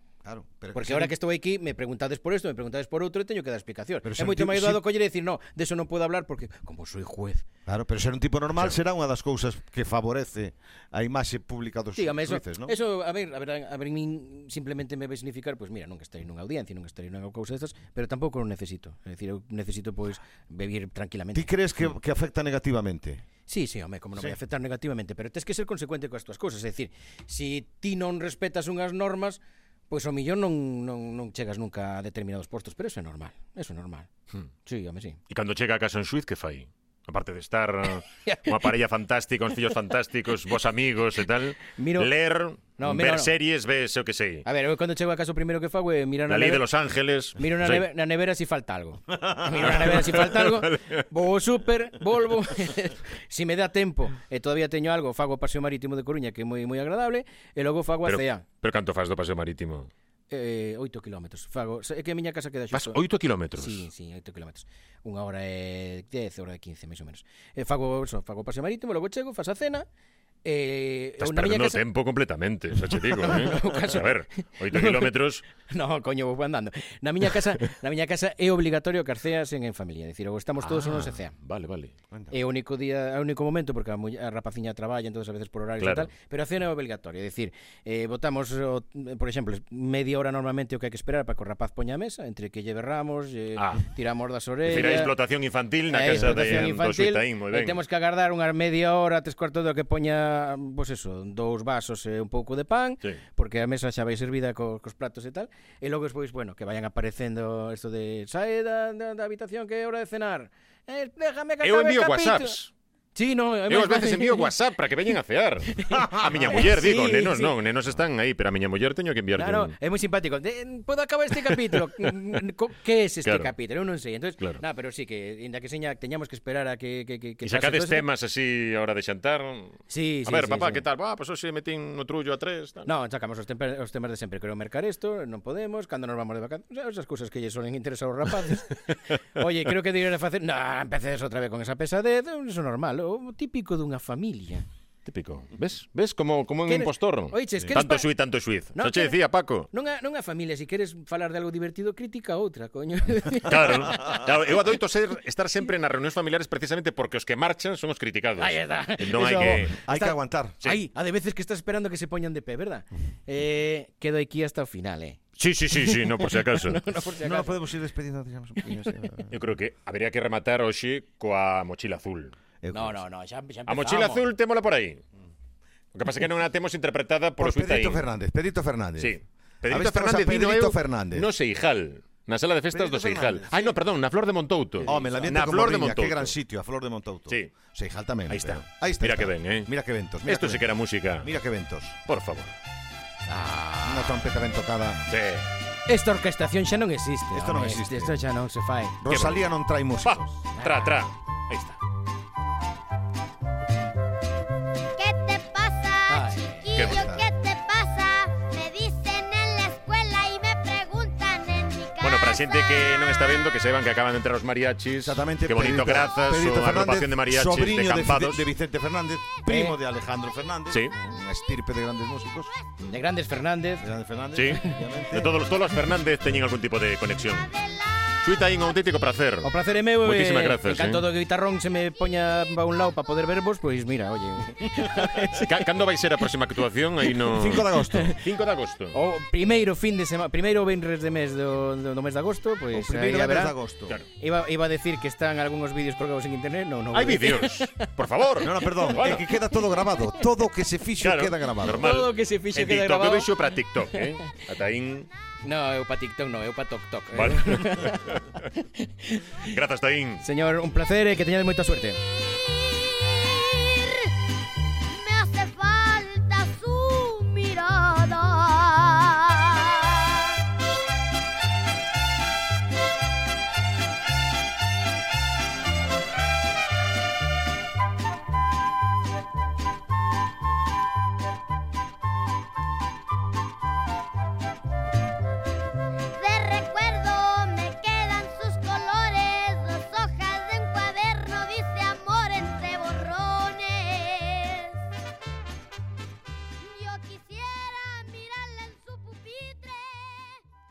Claro, pero Porque se- ahora que estou aquí, me preguntades por esto, me preguntades por outro, e teño que dar explicación. Pero Pero é se moito enti- máis doado se- coller e dicir, no, de eso non puedo hablar porque, como soy juez. Claro, pero ser un tipo normal será unha das cousas que favorece a imaxe pública dos Dígame, eso, xuíces, non? eso, a ver, a ver, a ver, min simplemente me vai significar, pois pues, mira, nunca estarei nunha audiencia, nunca estarei nunha cousa destas, pero tampouco o necesito. É dicir, eu necesito, pois, vivir tranquilamente. Ti crees que, que afecta negativamente? Sí, sí, home, como non Sí. sí. vai afectar negativamente, pero tes que ser consecuente coas túas cousas, é dicir, se si ti non respetas unhas normas, pois ao millón non, non, non chegas nunca a determinados postos, pero eso é normal, eso é normal. Hmm. Sí, home, sí. E cando chega a casa en Suiz, que fai? Aparte de estar eh, unha parella fantástica, uns fillos fantásticos, vos amigos e tal, Miro- ler, No, ver miro, no. series, ves, eu que sei. A ver, eu cando chego a casa o primeiro que fago é mirar La na ley de neve- los ángeles. Miro na, Sí. neve, na nevera si falta algo. Miro na nevera si falta algo. Vou ao super, volvo. si me dá tempo e todavía teño algo, fago o paseo marítimo de Coruña, que é moi moi agradable, e logo fago a Pero, CEA. pero canto faz do paseo marítimo? Eh, 8 kilómetros. Fago, é que a miña casa queda Faz xusto. 8 kilómetros. Sí, sí, 8 kilómetros. Unha hora e 10, hora e 15, máis ou menos. E fago, eso, fago o paseo marítimo, logo chego, fas a cena, eh, Estás eu na miña perdendo casa... tempo completamente, xa che digo, eh? no, caso- A ver, 8 kilómetros, No, coño, vou andando. Na miña casa, na miña casa é obligatorio que as ceas en, en familia, é dicir, ou estamos todos ou non se Ah, cea. Eh, Vale, vale. É o único día, é o único momento porque a, muller, a rapaciña traballa, entonces a veces por horarios Claro. claro. e tal, pero a cena é obligatoria, é dicir, eh votamos, o, por exemplo, media hora normalmente o que hai que esperar para que o rapaz poña a mesa, entre que lle berramos, lle Ah. ah. tiramos das orellas. Decir, a explotación infantil na Eh, casa explotación de, do infantil, Suitaín, moi e ben. Temos que agardar unha media hora, tres cuartos do que poña, pois eso, dous vasos e un pouco de pan, Sí. porque a mesa xa vai servida co, cos platos e tal, e logo despois, bueno, que vayan aparecendo isto de sae da, da, da habitación que é hora de cenar. Eh, déjame que Eu acabe envío o capítulo". whatsapps. Sí, no, Eu ás veces envío WhatsApp para que veñen a cear. A miña muller, Sí, digo, nenos sí. non, nenos están aí, pero a miña muller teño que enviarlle Claro, un... é moi simpático. De, podo acabar este capítulo. Mm, co- que es este Claro. capítulo? Eu non sei. Entonces, Claro. nah, pero sí que inda que seña teñamos que esperar a que que que E que pase sacades todo esto. temas así a hora de xantar. Sí, sí, a ver, sí, papá, sí. que tal? Ah, pois pues hoxe metín no trullo a tres. Tal. No, sacamos os, temper, os temas de sempre Quero mercar isto, non podemos, cando nos vamos de vacacións o sea, Esas cousas que lle suelen interesar aos rapaces Oye, creo que deberías facer Nah, empeces outra vez con esa pesadez Eso é normal, o típico dunha familia Típico. ¿Ves? ¿Ves como, como un Queres- impostor? Oiches, queres tanto pa- suiz, tanto suiz. No, No, che queres- decía, Paco. Nunha, nunha familia, se queres falar de algo divertido Critica a outra, coño Claro, claro, eu adoito ser, estar sempre nas reunións familiares precisamente porque os que marchan son os criticados. Aí está. Non hai Eso- que... Hai que Está- aguantar. Sí. Aí, a de veces que estás esperando que se poñan de pé, verdad? Eh, quedo aquí hasta o final, eh Sí, sí, sí, sí, no, por si acaso. no, No, por si No, acaso. podemos ir despedindo. digamos, un poquinho, sí. Eu creo que habería que rematar hoxe coa mochila azul. Eu no, creo no, no, xa, xa A mochila empezamos. azul témola por aí. O que pasa é que non a temos interpretada Por polo suiz aí. Pues Pedrito Fernández, Pedrito Fernández. Sí. Habéis Pedrito temos a Fernández, vido Pedrito eu Fernández. No Seijal. Na sala de festas Pedrito do Seijal. Fernández, Ai, no, perdón, na Flor de Montouto. Home, la ambiente na como Flor de Viña, Montouto. qué gran sitio, a Flor de Montouto. Sí. Seijal tamén. Ahí está. pero- Ahí está. Mira está. que ben, eh. Mira que ventos. Mira Esto sí que ben. que era música. Mira que ventos. Por favor. Una trompeta ben tocada. Sí. Ah, Esta orquestación xa non existe Esto non home, existe. Esto xa non se fai Rosalía non trae Pa, músicos. tra, tra. Ahí está. ¿Qué te pasa, Ay, qué chiquillo? bonita. ¿Qué te pasa? Me dicen en la escuela y me preguntan en mi casa. Bueno, para a xente que non está vendo, que saiban que acaban de entrar os mariachis. Exactamente. Que bonito Pedrito- grazas, Pedrito o a agrupación de mariachis, sobriño de campados. De, de Vicente Fernández, primo de Alejandro Fernández. Sí. Una estirpe de grandes músicos. De Grandes Fernández De Grandes Fernández. Sí. obviamente. De todos, los- todos los Fernández teñen algún tipo de conexión. Suita aí un auténtico placer. O placer é meu Moitísimas eh, grazas, En canto eh. do guitarrón se me poña a un lado para poder vervos Pois mira, oye Ca- Cando vai ser a próxima actuación? Aí no 5 de agosto. Oh, 5 de agosto. O primeiro fin de semana Primeiro venres de mes do, do, do mes de O agosto Pois primeiro aí venres haberá. de agosto. Claro. Iba, iba a decir que están algúns vídeos colgados en internet No, no Hai vídeos. Por favor. No, no, perdón. Bueno. É que queda todo grabado. Todo o que se fixo Claro, queda grabado. normal. Todo o que se fixe en TikTok queda grabado. eu vexo para TikTok, eh? Ata aí. No, eu pa TikTok no, eu pa TokTok eh. Vale. Grazas, Taín. Señor, un placer e que eh, teñades moita suerte